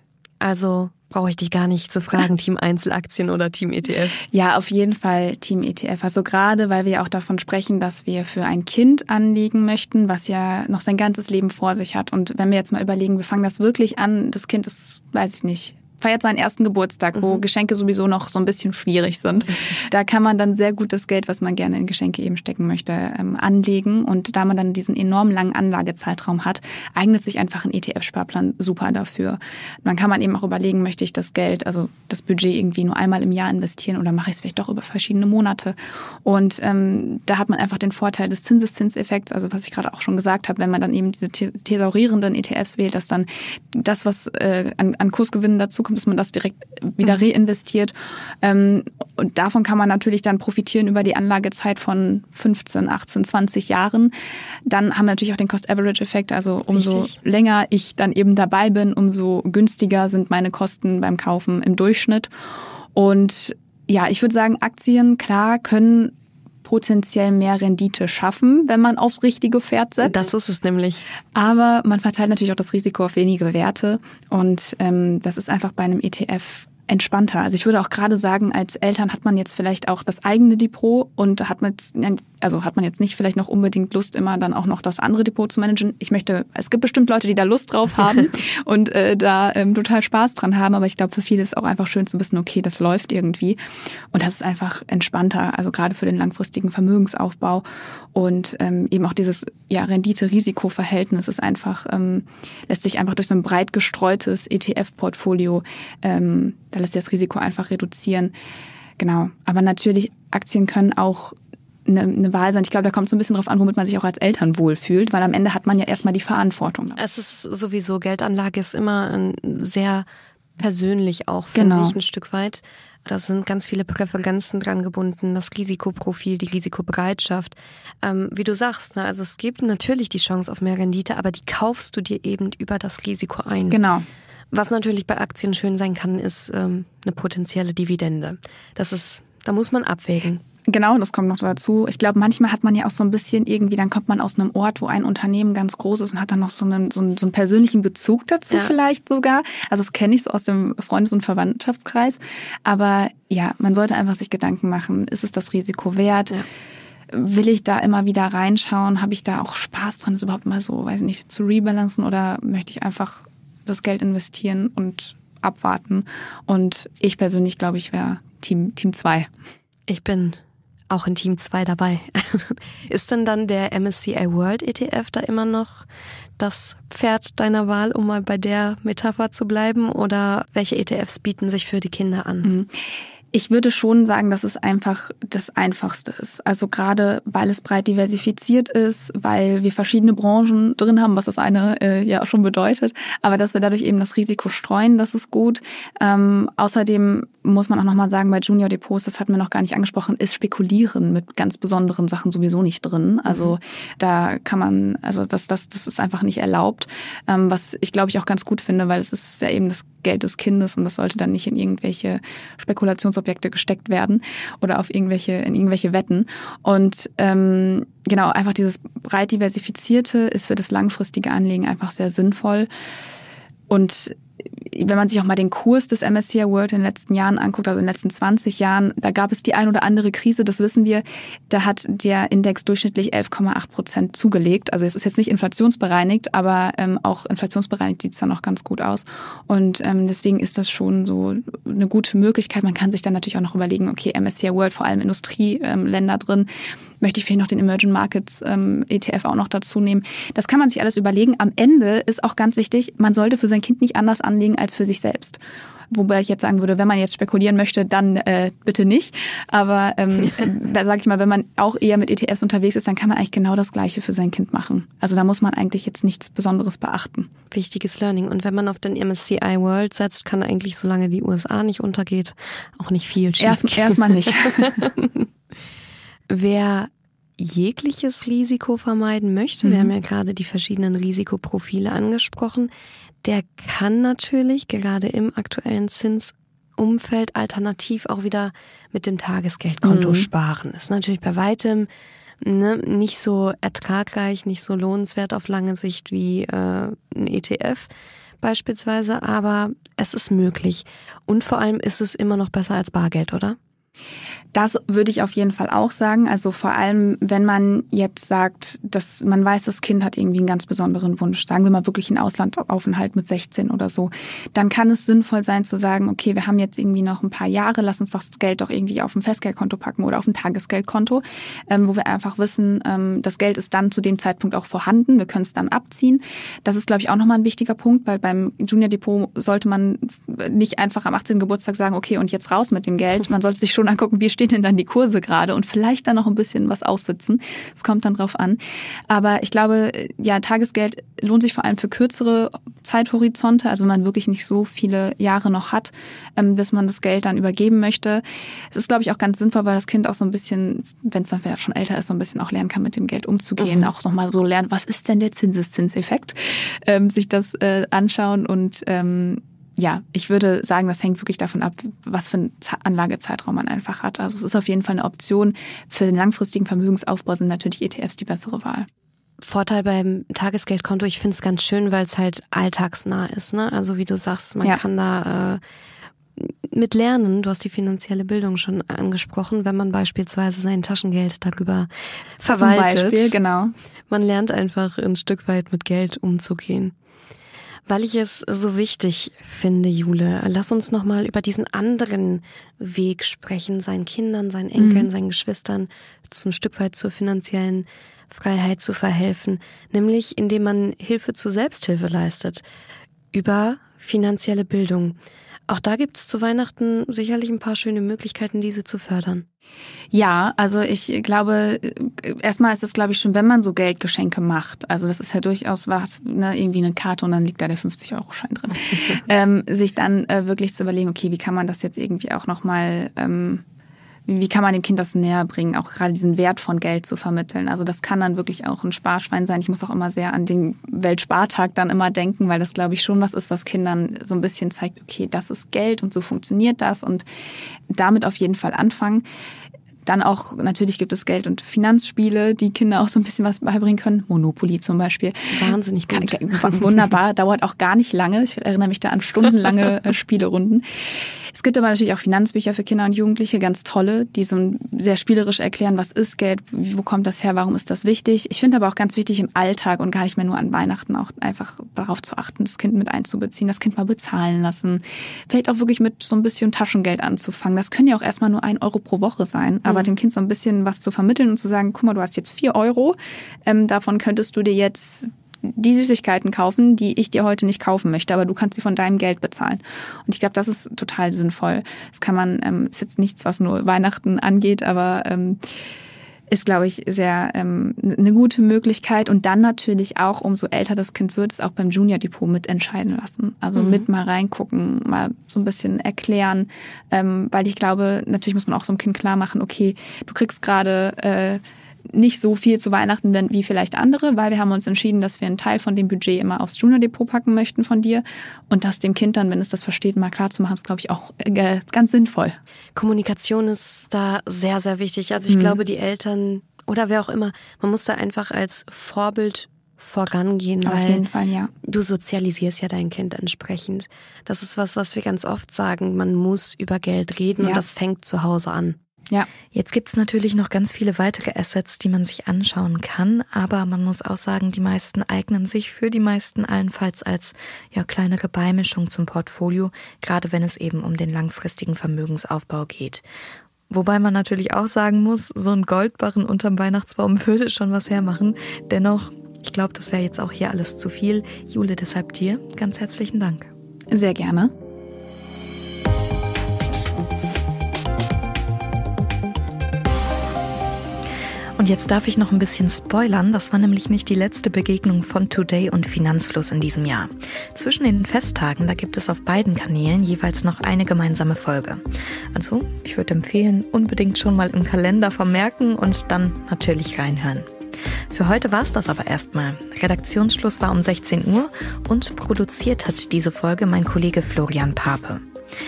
Also brauche ich dich gar nicht zu fragen, Team Einzelaktien oder Team ETF? Ja, auf jeden Fall Team ETF. Also gerade, weil wir auch davon sprechen, dass wir für ein Kind anlegen möchten, was ja noch sein ganzes Leben vor sich hat. Und wenn wir jetzt mal überlegen, wir fangen das wirklich an, das Kind ist, weiß ich nicht, feiert seinen ersten Geburtstag, wo mhm. Geschenke sowieso noch so ein bisschen schwierig sind. Mhm. Da kann man dann sehr gut das Geld, was man gerne in Geschenke eben stecken möchte, ähm, anlegen. Und da man dann diesen enorm langen Anlagezeitraum hat, eignet sich einfach ein ETF-Sparplan super dafür. Dann kann man eben auch überlegen, möchte ich das Geld, also das Budget irgendwie nur einmal im Jahr investieren oder mache ich es vielleicht doch über verschiedene Monate. Und ähm, da hat man einfach den Vorteil des Zinseszinseffekts, also was ich gerade auch schon gesagt habe, wenn man dann eben diese thesaurierenden ETFs wählt, dass dann das, was äh, an, an Kursgewinnen dazu kommt, dass man das direkt wieder mhm. reinvestiert. Ähm, und davon kann man natürlich dann profitieren über die Anlagezeit von 15, 18, 20 Jahren. Dann haben wir natürlich auch den Cost-Average-Effekt. Also umso Richtig. länger ich dann eben dabei bin, umso günstiger sind meine Kosten beim Kaufen im Durchschnitt. Und ja, ich würde sagen, Aktien, klar, können potenziell mehr Rendite schaffen, wenn man aufs richtige Pferd setzt. Das ist es nämlich. Aber man verteilt natürlich auch das Risiko auf wenige Werte. Und ähm, das ist einfach bei einem ETF entspannter. Also ich würde auch gerade sagen, als Eltern hat man jetzt vielleicht auch das eigene Depot und hat man jetzt, also hat man jetzt nicht vielleicht noch unbedingt Lust, immer dann auch noch das andere Depot zu managen. Ich möchte, es gibt bestimmt Leute, die da Lust drauf haben und äh, da ähm, total Spaß dran haben, aber ich glaube, für viele ist auch einfach schön zu wissen, okay, das läuft irgendwie und das ist einfach entspannter, also gerade für den langfristigen Vermögensaufbau und ähm, eben auch dieses ja, Rendite-Risiko-Verhältnis ist einfach, ähm, lässt sich einfach durch so ein breit gestreutes ETF-Portfolio ähm, da lässt sich das Risiko einfach reduzieren. Genau. Aber natürlich, Aktien können auch eine, eine Wahl sein. Ich glaube, da kommt so ein bisschen drauf an, womit man sich auch als Eltern wohlfühlt, weil am Ende hat man ja erstmal die Verantwortung. Es ist sowieso, Geldanlage ist immer sehr persönlich auch, finde genau. ich, ein Stück weit. Da sind ganz viele Präferenzen dran gebunden, das Risikoprofil, die Risikobereitschaft. Ähm, wie du sagst, ne, also es gibt natürlich die Chance auf mehr Rendite, aber die kaufst du dir eben über das Risiko ein. Genau. Was natürlich bei Aktien schön sein kann, ist ähm, eine potenzielle Dividende. Das ist, da muss man abwägen. Genau, das kommt noch dazu. Ich glaube, manchmal hat man ja auch so ein bisschen irgendwie, dann kommt man aus einem Ort, wo ein Unternehmen ganz groß ist und hat dann noch so einen, so einen, so einen persönlichen Bezug dazu ja. vielleicht sogar. Also das kenne ich so aus dem Freundes- und Verwandtschaftskreis. Aber ja, man sollte einfach sich Gedanken machen, ist es das Risiko wert? Ja. Will ich da immer wieder reinschauen? Habe ich da auch Spaß dran, das überhaupt mal so, weiß nicht, zu rebalancen oder möchte ich einfach das Geld investieren und abwarten. Und ich persönlich glaube, ich wäre Team, Team 2. Ich bin auch in Team 2 dabei. Ist denn dann der MSCI World ETF da immer noch das Pferd deiner Wahl, um mal bei der Metapher zu bleiben? Oder welche ETFs bieten sich für die Kinder an? Mhm. Ich würde schon sagen, dass es einfach das Einfachste ist. Also gerade, weil es breit diversifiziert ist, weil wir verschiedene Branchen drin haben, was das eine äh, ja schon bedeutet, aber dass wir dadurch eben das Risiko streuen, das ist gut. Ähm, außerdem muss man auch nochmal sagen, bei Junior Depots, das hatten wir noch gar nicht angesprochen, ist Spekulieren mit ganz besonderen Sachen sowieso nicht drin. Also mhm. da kann man, also das, das, das ist einfach nicht erlaubt. Ähm, was ich glaube ich auch ganz gut finde, weil es ist ja eben das Geld des Kindes und das sollte dann nicht in irgendwelche Spekulationsobjekte gesteckt werden oder auf irgendwelche, in irgendwelche Wetten. Und ähm, genau, einfach dieses breit diversifizierte ist für das langfristige Anlegen einfach sehr sinnvoll. Und wenn man sich auch mal den Kurs des MSCI World in den letzten Jahren anguckt, also in den letzten 20 Jahren, da gab es die ein oder andere Krise, das wissen wir. Da hat der Index durchschnittlich 11,8 Prozent zugelegt. Also es ist jetzt nicht inflationsbereinigt, aber ähm, auch inflationsbereinigt sieht es dann noch ganz gut aus. Und ähm, deswegen ist das schon so eine gute Möglichkeit. Man kann sich dann natürlich auch noch überlegen, okay, MSCI World, vor allem Industrieländer ähm, drin, möchte ich vielleicht noch den Emerging Markets ähm, ETF auch noch dazu nehmen. Das kann man sich alles überlegen. Am Ende ist auch ganz wichtig, man sollte für sein Kind nicht anders anlegen als für sich selbst. Wobei ich jetzt sagen würde, wenn man jetzt spekulieren möchte, dann äh, bitte nicht. Aber ähm, da sage ich mal, wenn man auch eher mit ETFs unterwegs ist, dann kann man eigentlich genau das Gleiche für sein Kind machen. Also da muss man eigentlich jetzt nichts Besonderes beachten. Wichtiges Learning. Und wenn man auf den MSCI World setzt, kann eigentlich, solange die USA nicht untergeht, auch nicht viel schief Erst, Erstmal nicht. Wer jegliches Risiko vermeiden möchte, mhm. wir haben ja gerade die verschiedenen Risikoprofile angesprochen, der kann natürlich gerade im aktuellen Zinsumfeld alternativ auch wieder mit dem Tagesgeldkonto mhm. sparen. Ist natürlich bei weitem ne, nicht so ertragreich, nicht so lohnenswert auf lange Sicht wie äh, ein ETF beispielsweise, aber es ist möglich. Und vor allem ist es immer noch besser als Bargeld, oder? Das würde ich auf jeden Fall auch sagen. Also vor allem, wenn man jetzt sagt, dass man weiß, das Kind hat irgendwie einen ganz besonderen Wunsch, sagen wir mal wirklich einen Auslandsaufenthalt mit 16 oder so, dann kann es sinnvoll sein zu sagen, okay, wir haben jetzt irgendwie noch ein paar Jahre, lass uns das Geld doch irgendwie auf ein Festgeldkonto packen oder auf ein Tagesgeldkonto, ähm, wo wir einfach wissen, ähm, das Geld ist dann zu dem Zeitpunkt auch vorhanden, wir können es dann abziehen. Das ist, glaube ich, auch nochmal ein wichtiger Punkt, weil beim Junior Depot sollte man nicht einfach am 18. Geburtstag sagen, okay, und jetzt raus mit dem Geld. Man sollte sich schon angucken, wie stehen denn dann die Kurse gerade und vielleicht dann noch ein bisschen was aussitzen. Es kommt dann drauf an. Aber ich glaube, ja, Tagesgeld lohnt sich vor allem für kürzere Zeithorizonte, also wenn man wirklich nicht so viele Jahre noch hat, ähm, bis man das Geld dann übergeben möchte. Es ist, glaube ich, auch ganz sinnvoll, weil das Kind auch so ein bisschen, wenn es dann vielleicht schon älter ist, so ein bisschen auch lernen kann, mit dem Geld umzugehen, mhm. auch nochmal so lernen, was ist denn der Zinseszinseffekt, ähm, sich das äh, anschauen und ähm, ja, ich würde sagen, das hängt wirklich davon ab, was für einen Anlagezeitraum man einfach hat. Also es ist auf jeden Fall eine Option. Für den langfristigen Vermögensaufbau sind natürlich ETFs die bessere Wahl. Vorteil beim Tagesgeldkonto, ich finde es ganz schön, weil es halt alltagsnah ist. Ne? Also wie du sagst, man ja. kann da äh, mit lernen. Du hast die finanzielle Bildung schon angesprochen, wenn man beispielsweise sein Taschengeld darüber verwaltet. Zum Beispiel, genau. Man lernt einfach ein Stück weit mit Geld umzugehen. Weil ich es so wichtig finde, Jule, lass uns nochmal über diesen anderen Weg sprechen, seinen Kindern, seinen Enkeln, mhm. seinen Geschwistern zum Stück weit zur finanziellen Freiheit zu verhelfen, nämlich indem man Hilfe zur Selbsthilfe leistet, über finanzielle Bildung. Auch da gibt es zu Weihnachten sicherlich ein paar schöne Möglichkeiten, diese zu fördern. Ja, also ich glaube, erstmal ist es, glaube ich, schon, wenn man so Geldgeschenke macht, also das ist ja durchaus was, ne, irgendwie eine Karte und dann liegt da der 50-Euro-Schein drin, ähm, sich dann äh, wirklich zu überlegen, okay, wie kann man das jetzt irgendwie auch nochmal ähm, wie kann man dem Kind das näher bringen, auch gerade diesen Wert von Geld zu vermitteln. Also das kann dann wirklich auch ein Sparschwein sein. Ich muss auch immer sehr an den Weltspartag dann immer denken, weil das, glaube ich, schon was ist, was Kindern so ein bisschen zeigt, okay, das ist Geld und so funktioniert das und damit auf jeden Fall anfangen. Dann auch, natürlich gibt es Geld- und Finanzspiele, die Kinder auch so ein bisschen was beibringen können. Monopoly zum Beispiel. Wahnsinnig gut. Wunderbar, dauert auch gar nicht lange. Ich erinnere mich da an stundenlange äh, Spielerunden. Es gibt aber natürlich auch Finanzbücher für Kinder und Jugendliche, ganz tolle, die so sehr spielerisch erklären, was ist Geld, wo kommt das her, warum ist das wichtig. Ich finde aber auch ganz wichtig im Alltag und gar nicht mehr nur an Weihnachten auch einfach darauf zu achten, das Kind mit einzubeziehen, das Kind mal bezahlen lassen. Vielleicht auch wirklich mit so ein bisschen Taschengeld anzufangen. Das können ja auch erstmal nur ein Euro pro Woche sein, aber mhm. dem Kind so ein bisschen was zu vermitteln und zu sagen, guck mal, du hast jetzt vier Euro, ähm, davon könntest du dir jetzt die Süßigkeiten kaufen, die ich dir heute nicht kaufen möchte, aber du kannst sie von deinem Geld bezahlen. Und ich glaube, das ist total sinnvoll. Das kann man, ähm, ist jetzt nichts, was nur Weihnachten angeht, aber ähm, ist, glaube ich, sehr ähm, eine gute Möglichkeit. Und dann natürlich auch, umso älter das Kind wird, es auch beim Junior Depot mitentscheiden lassen. Also mhm. mit mal reingucken, mal so ein bisschen erklären. Ähm, weil ich glaube, natürlich muss man auch so einem Kind klar machen, okay, du kriegst gerade äh, nicht so viel zu Weihnachten wie vielleicht andere, weil wir haben uns entschieden, dass wir einen Teil von dem Budget immer aufs Junior Depot packen möchten von dir und das dem Kind dann, wenn es das versteht, mal klar zu machen, ist glaube ich auch äh, ganz sinnvoll. Kommunikation ist da sehr sehr wichtig. Also ich mhm. glaube, die Eltern oder wer auch immer, man muss da einfach als Vorbild vorangehen, Auf weil Fall, ja. du sozialisierst ja dein Kind entsprechend. Das ist was, was wir ganz oft sagen. Man muss über Geld reden Ja. und das fängt zu Hause an. Ja, Jetzt gibt's natürlich noch ganz viele weitere Assets, die man sich anschauen kann, aber man muss auch sagen, die meisten eignen sich für die meisten allenfalls als ja, kleinere Beimischung zum Portfolio, gerade wenn es eben um den langfristigen Vermögensaufbau geht. Wobei man natürlich auch sagen muss, so ein Goldbarren unterm Weihnachtsbaum würde schon was hermachen. Dennoch, ich glaube, das wäre jetzt auch hier alles zu viel. Jule, deshalb dir ganz herzlichen Dank. sehr gerne. Und jetzt darf ich noch ein bisschen spoilern. Das war nämlich nicht die letzte Begegnung von Today und Finanzfluss in diesem Jahr. Zwischen den Festtagen, da gibt es auf beiden Kanälen jeweils noch eine gemeinsame Folge. Also, ich würde empfehlen, unbedingt schon mal im Kalender vermerken und dann natürlich reinhören. Für heute war es das aber erstmal. Redaktionsschluss war um 16 Uhr und produziert hat diese Folge mein Kollege Florian Pape.